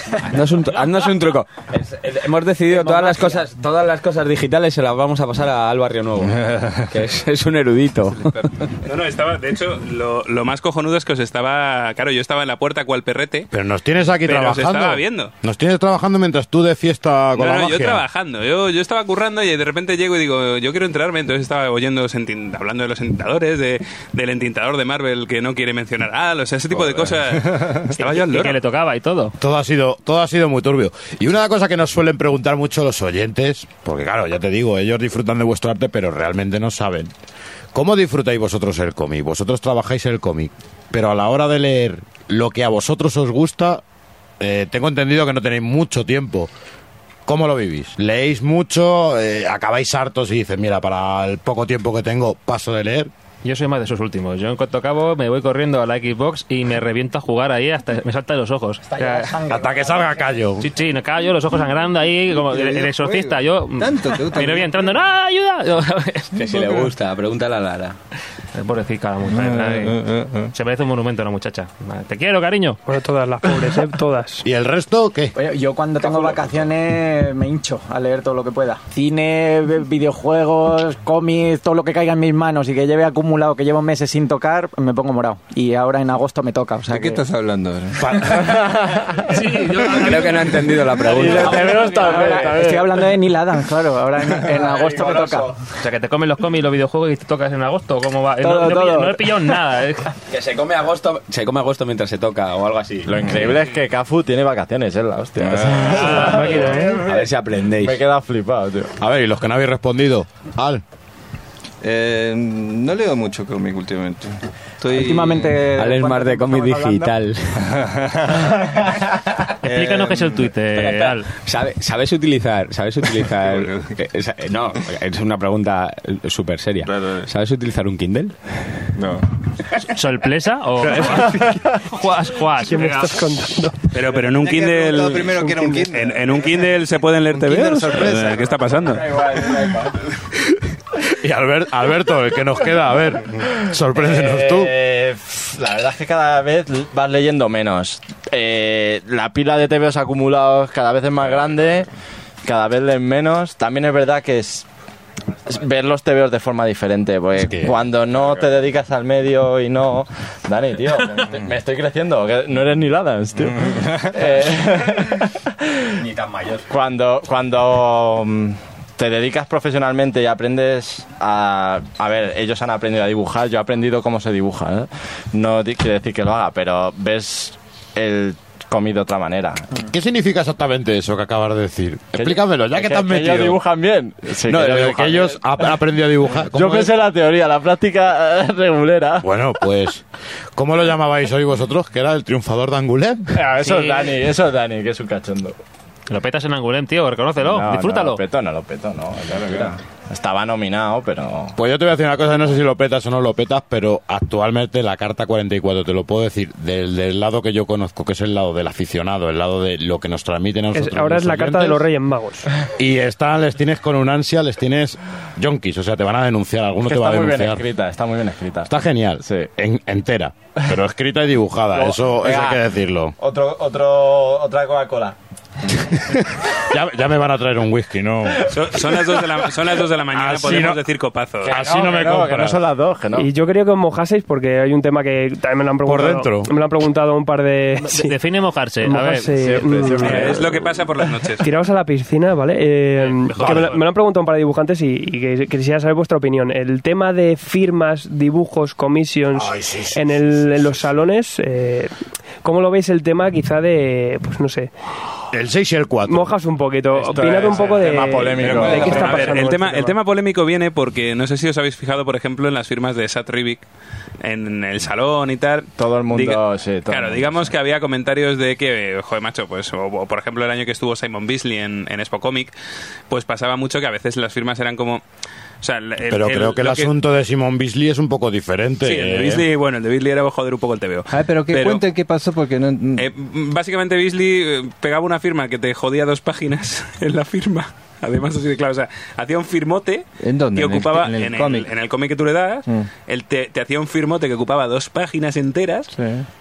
Haznos un, haznos un truco. Es- es- hemos decidido todas las cosas, todas las cosas digitales se las vamos a pasar a- al barrio nuevo, que es, es un erudito. No, no, estaba. De hecho, lo, lo más cojonudo es que os estaba. Claro, yo estaba en la puerta cual perrete. Pero nos tienes aquí Pero os trabajando. estaba viendo. Nos tienes trabajando mientras tú de fiesta con No, la no, magia. yo trabajando. Yo, yo estaba currando y de repente llego y digo, yo quiero enterarme. Entonces estaba oyendo, hablando de los de, del entintador de Marvel que no quiere mencionar ah, o sea, ese tipo de cosas. Estaba yo al Y loro. que le tocaba y todo. Todo ha sido, todo ha sido muy turbio. Y una cosa que nos suelen preguntar mucho los oyentes, porque claro, ya te digo, ellos disfrutan de vuestro arte, pero realmente no saben. ¿Cómo disfrutáis vosotros el cómic? Vosotros trabajáis el cómic, pero a la hora de leer lo que a vosotros os gusta, eh, tengo entendido que no tenéis mucho tiempo. ¿Cómo lo vivís? ¿Leéis mucho? Eh, ¿Acabáis hartos y dices, mira, para el poco tiempo que tengo, paso de leer? Yo soy más de esos últimos. Yo en cuanto acabo me voy corriendo a la Xbox y me reviento a jugar ahí hasta me salta de los ojos. O sea, Hasta que salga callo. Sí, sí, me callo, los ojos sangrando ahí, como el, el exorcista. Yo, ¿Tanto te gusta el novia entrando, ¡no, ayuda! Yo, Que si le gusta, pregúntale a Lara. Pobrecita la mujer. ay. Se merece un monumento la muchacha. Te quiero, cariño. Bueno, todas las pobres, ¿eh? Todas. ¿Y el resto qué? Oye, Yo cuando tengo vacaciones me hincho a leer todo lo que pueda. Cine, vi- videojuegos, cómics, todo lo que caiga en mis manos y que lleve acumulado, que llevo meses sin tocar, me pongo morado. Y ahora en agosto me toca. O sea ¿De qué estás hablando ahora? Creo que no ha entendido la pregunta. Estoy hablando de Neil Adams, claro. Ahora en, en agosto me toca. O sea, que te comen los cómics y los videojuegos y te tocas en agosto. ¿Cómo va? No, Todo, no he todo. pillado- no he pillado nada. eh. Que se come agosto, se come agosto mientras se toca o algo así. Lo increíble es que Cafu tiene vacaciones, es la hostia. A ver si aprendéis. Me he quedado flipado, tío. A ver, y los que no habéis respondido. Al. Eh, no leo mucho cómic últimamente. Estoy... Últimamente. Al es más de cómic digital. Explícanos qué es el Twitter, Al. ¿Sabe- ¿Sabes utilizar? ¿Sabes utilizar? eh, eh, no, es una pregunta eh, súper seria. Claro. ¿Sabes utilizar un Kindle? No. ¿Sorpresa o Juas, juas. ¿Qué me estás contando? Pero, pero en un Kindle. primero que era un Kindle. En, en un Kindle se pueden leer Un Kindle TVOs. sorpresa. Eh, ¿Qué está pasando? Y Albert- Alberto, el que nos queda, a ver. Sorpréndenos tú. Eh, pff, la verdad es que cada vez vas leyendo menos. Eh, la pila de TVOs acumulados cada vez es más grande, cada vez lees menos. También es verdad que es, es ver los TVOs de forma diferente, porque Es que- cuando no te dedicas al medio y no... Dani, tío, me, me estoy creciendo, que no eres ni Adams, tío. Eh, Ni tan mayor. cuando cuando mm, te dedicas profesionalmente y aprendes a a ver ellos han aprendido a dibujar yo he aprendido cómo se dibuja ¿eh? no quiere decir que lo haga pero ves el cómic de otra manera ¿Qué significa exactamente eso que acabas de decir? Explícamelo, ya que, te has metido. ellos dibujan bien Sí, no, que ellos que ellos han aprendido a dibujar. yo ¿Cómo es? pensé en la teoría la práctica regulera Bueno, pues, ¿cómo lo llamabais hoy vosotros? ¿Que era el triunfador de Angoulême? Ah, eso Sí. es Dani eso es Dani que es un cachondo Lo petas en Angulem, tío, reconócelo, No, disfrútalo. no lo peto no lo peto no mira. estaba nominado pero Pues yo te voy a decir una cosa, no sé si lo petas o no lo petas, pero actualmente la carta 44, te lo puedo decir, del, del lado que yo conozco, que es el lado del aficionado, el lado de lo que nos transmiten a Es- nosotros. ahora es la carta de oyentes, los Reyes Magos. Y están, les tienes con un ansia, les tienes yonkis, o sea, te van a denunciar, alguno que te va está a muy bien denunciar. escrita está muy bien escrita Está genial, Sí. en- entera, pero escrita y dibujada, eso, eso hay que decirlo. Otro, otro, otra Coca-Cola. Ya, ya me van a traer un whisky, ¿no? Son, son las 2 de la, son las dos de la mañana, Así podemos no- decir copazos. Así no me no, que compras. no son las dos, que no. Y yo quería que os mojaseis porque hay un tema que también me lo han Por preguntado. dentro. Me lo han preguntado un par de. sí, Define mojarse. A ver, siempre, mm, siempre. Es lo que pasa por las noches. Tiraos a la piscina, ¿vale? Eh, que me, lo, me lo han preguntado un par de dibujantes y, y que quisiera saber vuestra opinión. El tema de firmas, dibujos, commissions en, el- en los salones, eh, ¿cómo lo veis el tema quizá de, pues no sé, El 6 y el 4. mojas un poquito, opinad un es poco el de, tema polémico. de qué está A ver, pasando. el, tema, este el tema polémico viene porque no sé si os habéis fijado, por ejemplo, en las firmas de Sat Rivik en el salón y tal. Todo el mundo, sí, todo el claro, mundo, digamos sí. que había comentarios de que, joder, macho, pues, o, o, por ejemplo, el año que estuvo Simon Beasley en, en Expo Comic, pues pasaba mucho que a veces las firmas eran como. O sea, el- Pero el- creo que el asunto de Simon Beasley es un poco diferente. Sí, el de ¿eh? Beasley, bueno, el de Beasley era joder un poco el TVO. A ver, pero que cuenten qué pasó porque no... Eh, básicamente Beasley eh, pegaba una firma que te jodía dos páginas en la firma. Además, así de claro, o sea, hacía un firmote ¿En dónde? que ¿En el- ocupaba en el en el, en el cómic que tú le das, Mm. él te, te hacía un firmote que ocupaba dos páginas enteras Sí.